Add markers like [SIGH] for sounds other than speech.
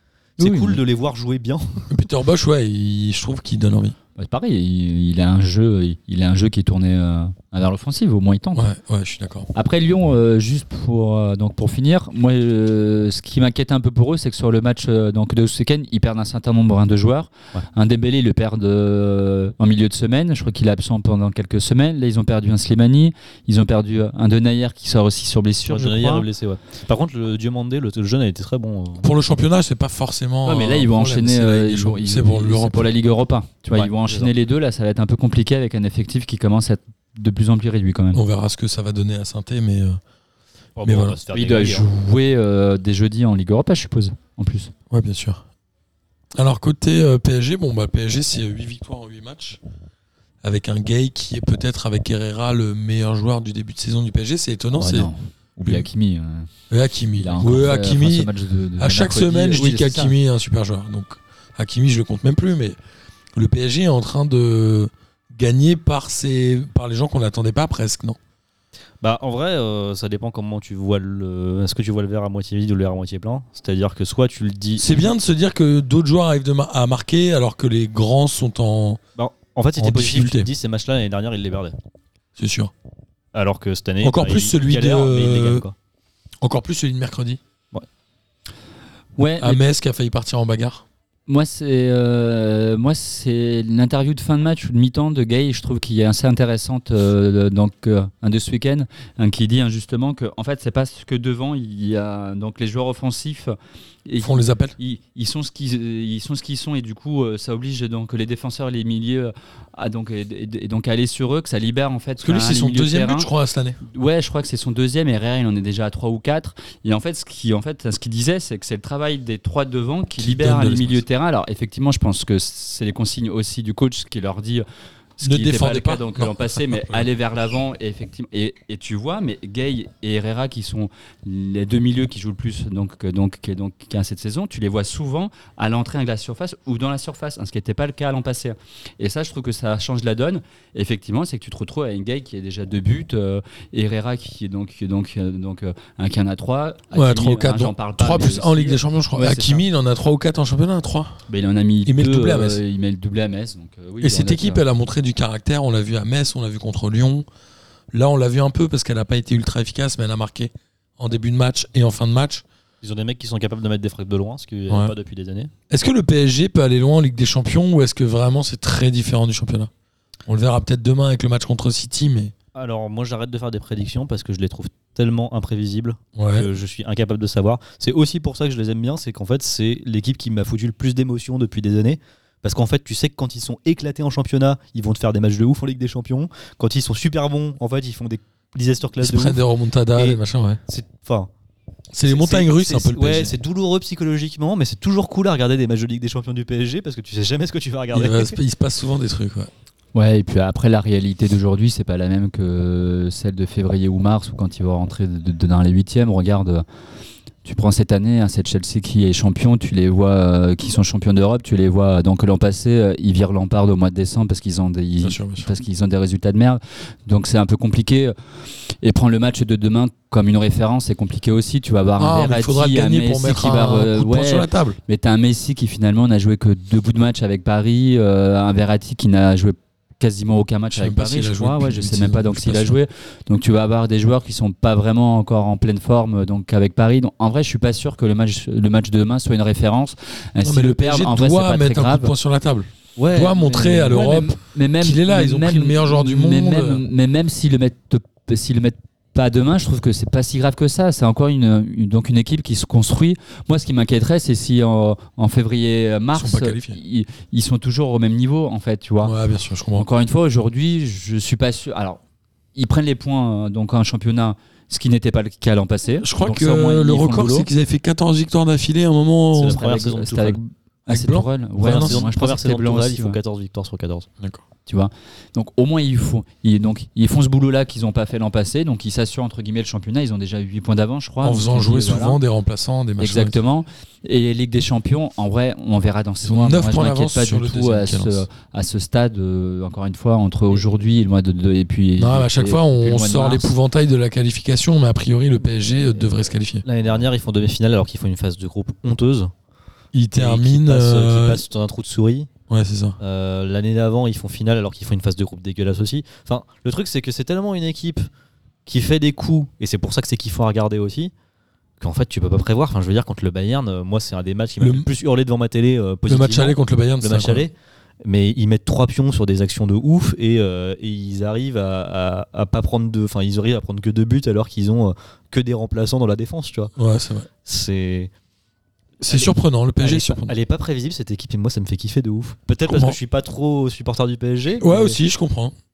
c'est Oui, cool mais- de les voir jouer bien. Peter Bosch, ouais, il- je trouve qu'il donne envie. Ouais, pareil, il, il a un jeu, il, il a un jeu qui est tourné euh, vers l'offensive, au moins il tente. Ouais, ouais, je suis d'accord. Après Lyon, euh, juste pour euh, donc pour finir, moi euh, ce qui m'inquiète un peu pour eux, c'est que sur le match euh, donc de ce week-end, ils perdent un certain nombre hein, de joueurs. Ouais. Un Dembélé, ils le perdent euh, en milieu de semaine. Je crois qu'il est absent pendant quelques semaines. Là, ils ont perdu un Slimani, ils ont perdu euh, un Denayer qui sort aussi sur blessure. je Genesio crois. est blessé, ouais. Par contre, le Diomandé, le, le jeune, a été très bon. euh. Pour le championnat, c'est pas forcément. Ouais, mais là, un ils vont problème, enchaîner. c'est la euh, Ligue des ils Champions. vont- ils- C'est pour l'Europe. pour la Ligue Europa. Tu vois, Ouais, ils vont c'est enchaîner les deux. Là, ça va être un peu compliqué avec un effectif qui commence à être de plus en plus réduit quand même. On verra ce que ça va donner à Saint-Étienne, mais euh, Oh, Mais bon, on voilà. va se faire Ils doivent dégager, hein. jouer euh, des jeudis en Ligue Europa, je suppose. En plus. ouais, bien sûr. Alors côté euh, PSG, bon bah PSG c'est 8 victoires en 8 matchs avec un Gay qui est peut-être avec Herrera le meilleur joueur du début de saison du PSG, c'est étonnant, Ouais, c'est non. Oublie Hakimi. euh, Et Hakimi. Il a encore ouais, fait, enfin, Hakimi. ce match de- de à chaque mercredi. semaine, je Oui, dis c'est ça. qu'Hakimi est un super joueur. Donc Hakimi, je le compte même plus, mais le PSG est en train de gagner par ses par les gens qu'on n'attendait pas presque, non Bah, en vrai, euh, ça dépend comment tu vois le. Est-ce que tu vois le verre à moitié vide ou le verre à moitié plein C'est-à-dire que soit tu le dis. C'est bien de se dire que d'autres joueurs arrivent de ma- à marquer alors que les grands sont en Bah, en fait, si En t'es positif, tu difficulté. te dis ces matchs-là l'année dernière, ils les perdaient. c'est sûr. Alors que cette année. Encore bah, plus ils celui galèrent, de- mais ils les gagnent, quoi. Encore plus celui de mercredi. Ouais, À mais Metz qui a failli partir en bagarre. moi c'est euh, moi c'est l'interview de fin de match ou de mi-temps de Gay, je trouve qu'il est assez intéressante euh, donc euh, un de ce week-end hein, qui dit hein, justement que en fait c'est pas ce que devant il y a donc les joueurs offensifs et- Ils font les appels. ils, ils sont ce qu'ils ils sont ce qu'ils sont et du coup euh, ça oblige donc les défenseurs et les milieux à donc et, et- et donc à aller sur eux que ça libère en fait Parce que lui, un c'est son milieu Ah, de deuxième terrain. Bah, but, je crois, cette année. Ouais, je crois que c'est son deuxième et Herrera, il en est déjà à 3 ou 4. Et en fait, ce qu'il en fait, ce qu'il disait, c'est que c'est le travail des trois devant qui, Qui libère donne de le milieu l'espace. de terrain. Alors, effectivement, je pense que c'est les consignes aussi du coach qui leur dit ce Ne qui était défendez pas. pas, le cas donc Non. l'an passé, mais [LAUGHS] Ouais. aller vers l'avant et effectivement et, et tu vois, mais Gay et Herrera qui sont les deux milieux qui jouent le plus donc que- donc qui est donc qui a cette saison, tu les vois souvent à l'entrée de la surface ou dans la surface, hein, ce qui n'était pas le cas l'an passé. Et ça, je trouve que ça change la donne. Effectivement, c'est que tu te retrouves avec Gay qui est déjà deux buts, euh, Herrera qui est donc qui est donc euh, donc euh, un qui en a trois, Ouais, Hakimi, 3 ou 4. hein, j'en donc parle pas, 3 mais plus aussi, 1 en Ligue des Champions, je crois. ouais, c'est Hakimi, il en a 3 ou 4 en championnat, 3. ben, il en a mis Il met le deux, doublé à Metz. euh, il met le doublé à Metz. donc, euh, oui, il Et en cette a- équipe, elle a montré du caractère. On l'a vu à Metz, on l'a vu contre Lyon. Là, on l'a vu un peu parce qu'elle n'a pas été ultra efficace, mais elle a marqué en début de match et en fin de match. Ils ont des mecs qui sont capables de mettre des frappes de loin, ce qu'ils Ouais. n'ont pas depuis des années. Est-ce que le PSG peut aller loin en Ligue des Champions ou est-ce que vraiment c'est très différent du championnat On le verra peut-être demain avec le match contre City, mais Alors, moi, j'arrête de faire des prédictions parce que je les trouve tellement imprévisibles Euh, ouais. que je suis incapable de savoir. C'est aussi pour ça que je les aime bien, c'est qu'en fait, c'est l'équipe qui m'a foutu le plus d'émotions depuis des années. Parce qu'en fait, tu sais que quand ils sont éclatés en championnat, ils vont te faire des matchs de ouf en Ligue des Champions. Quand ils sont super bons, en fait, ils font des disaster Ils class se de prennent ouf. des remontadas, Et- des machins, ouais. C'est- Enfin, C'est les C'est- montagnes c'est- russes, un c'est- peu le Ouais, PSG. c'est douloureux psychologiquement, mais c'est toujours cool à regarder des matchs de Ligue des Champions du PSG parce que tu sais jamais ce que tu vas regarder. il, va se- il se passe souvent des trucs, ouais. Ouais, et puis après, la réalité d'aujourd'hui, c'est pas la même que celle de février ou mars, ou quand ils vont rentrer de- de- dans les huitièmes. Regarde, euh, tu prends cette année, hein, cette Chelsea qui est champion, tu les vois, euh, qui sont champions d'Europe, tu les vois. euh, Donc l'an passé, euh, ils virent Lampard au mois de décembre parce qu'ils ont des, ils- Bien sûr, bien sûr. parce qu'ils ont des résultats de merde. Donc c'est un peu compliqué. Et prendre le match de demain comme une référence, c'est compliqué aussi. Tu vas avoir Ah, un mais il Verratti, faudra un gagner Messi pour mettre qui va, un re- coup de poing ouais, sur la table. mais t'as un Messi qui finalement n'a joué que deux bouts de match avec Paris, euh, un Verratti qui n'a joué quasiment aucun match Je sais avec même pas Paris, s'il je a joué crois. depuis Ouais, le je début sais de même saison, pas je donc suis s'il pas a sûr. joué. Donc tu vas avoir des joueurs qui sont pas vraiment encore en pleine forme euh, donc avec Paris. Donc en vrai, je suis pas sûr que le match le match de demain soit une référence. Euh, Non, si mais le le perdent, PSG en vrai, c'est doit pas très mettre un coup de grave. poing sur la table. Ouais, doit montrer à l'Europe mais- mais même- qu'il est là. mais Ils ont même- pris le meilleur joueur du mais monde. même- mais même s'ils le mettent s'ils le mettent pas demain, je trouve que c'est pas si grave que ça. C'est encore une, une- donc une équipe qui se construit. Moi, ce qui m'inquiéterait, c'est si en, en Ils février-mars, sont pas qualifiés. ils, ils sont toujours au même niveau, en fait, tu vois. Ouais, bien sûr, je comprends. Encore une fois, aujourd'hui, je suis pas sûr. Alors, ils prennent les points euh, donc en championnat, ce qui n'était pas le cas l'an passé. Je crois Donc que ça, au moins, ils le font record, boulot. c'est qu'ils avaient fait 14 victoires d'affilée à un moment. C'est on- la C'était première avec- saison de c'était avec- Tourelle. Ah, c'est Blanc Tourelle. Ouais, Première non, saison- moi, je première pensais que c'était saison de Blanc Tourelle, aussi, ils font ouais. 14 victoires sur 14. tu vois. Donc au moins ils font, ils, donc, ils font ce boulot-là qu'ils n'ont pas fait l'an passé, donc ils s'assurent entre guillemets le championnat, ils ont déjà 8 points d'avance je crois. En Donc, faisant ils- jouer voilà. souvent des remplaçants, des machins. Exactement. Et Ligue des Champions, en vrai, on verra dans Ils saison ont 1. neuf Moi, je points m'inquiète d'avance pas sur du le tout deuxième à ce, quinze. à ce stade, euh, encore une fois, entre aujourd'hui et le mois de, de- et puis. Non, mais et- à chaque et- fois, et le on mois de sort mars. l'épouvantail de la qualification, mais a priori, le PSG euh, devrait se qualifier. L'année dernière, ils font demi-finale alors qu'ils font une phase de groupe honteuse. Ils Qui terminent. passe, euh, dans un trou de souris. Ouais, c'est ça. Euh, L'année d'avant, ils font finale alors qu'ils font une phase de groupe dégueulasse aussi. Enfin, le truc, c'est que c'est tellement une équipe qui fait des coups, et c'est pour ça que c'est kiffant à regarder aussi, qu'en fait, tu peux pas prévoir. Enfin, je veux dire, contre le Bayern, euh, moi, c'est un des matchs qui m'a Le- le plus hurlé devant ma télé euh, Le positivement. match aller contre le Bayern, Le c'est match incroyable. aller. Mais ils mettent trois pions sur des actions de ouf et, euh, et ils arrivent à, à- à pas prendre deux. Enfin, ils arrivent à prendre que deux buts alors qu'ils ont euh, que des remplaçants dans la défense, tu vois. Ouais, c'est vrai. C'est. C'est surprenant, le PSG elle, est est pas, surprenant. elle est pas prévisible cette équipe et moi ça me fait kiffer de ouf. Peut-être parce comprends. que je suis pas trop supporter du PSG. Ouais, mais- aussi, je comprends.